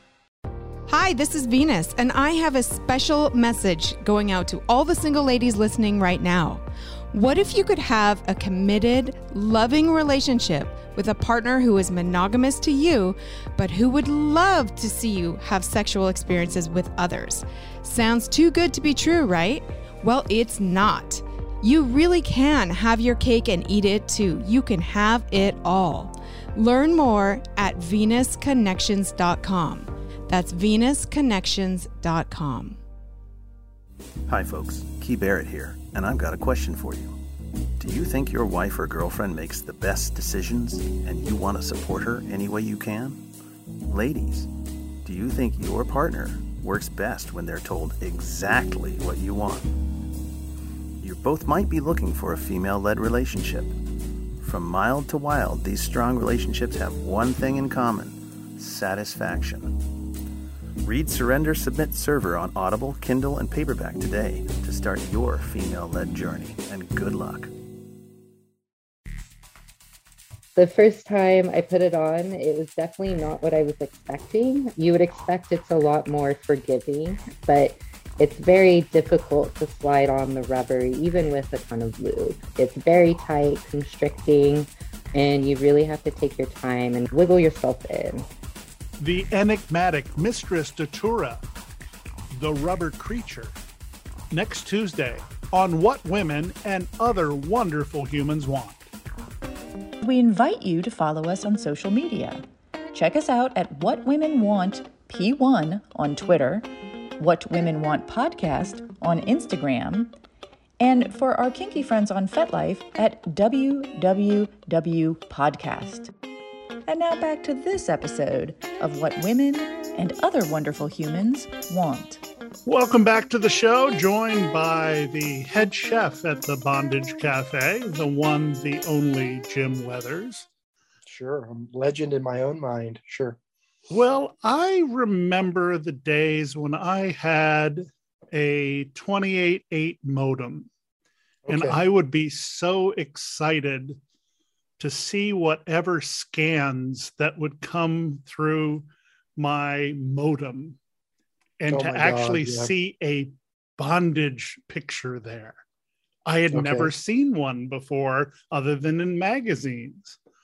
Hi, this is Venus, and I have a special message going out to all the single ladies listening right now. What if you could have a committed, loving relationship with a partner who is monogamous to you, but who would love to see you have sexual experiences with others? Sounds too good to be true, right? Well, it's not. You really can have your cake and eat it too. You can have it all. Learn more at venusconnections.com. That's venusconnections.com. Hi, folks. Key Barrett here, and I've got a question for you. Do you think your wife or girlfriend makes the best decisions and you want to support her any way you can? Ladies, do you think your partner works best when they're told exactly what you want? You both might be looking for a female led relationship. From mild to wild, these strong relationships have one thing in common satisfaction. Read Surrender Submit Server on Audible, Kindle, and paperback today to start your female led journey, and good luck. The first time I put it on, it was definitely not what I was expecting. You would expect it's a lot more forgiving, but it's very difficult to slide on the rubber, even with a ton of lube. It's very tight, constricting, and you really have to take your time and wiggle yourself in the enigmatic Mistress Datura, the rubber creature. Next Tuesday on What Women and Other Wonderful Humans Want. We invite you to follow us on social media. Check us out at What Women Want P1 on Twitter, What Women Want Podcast on Instagram, and for our kinky friends on FetLife at WWW Podcast. And now back to this episode of What Women and Other Wonderful Humans Want. Welcome back to the show, joined by the head chef at the Bondage Cafe, the one, the only Jim Weathers. Sure, I'm legend in my own mind. Sure. Well, I remember the days when I had a 28.8 modem, okay. and I would be so excited to see whatever scans that would come through my modem and oh to actually God, yeah. see a bondage picture there. I had okay. never seen one before other than in magazines.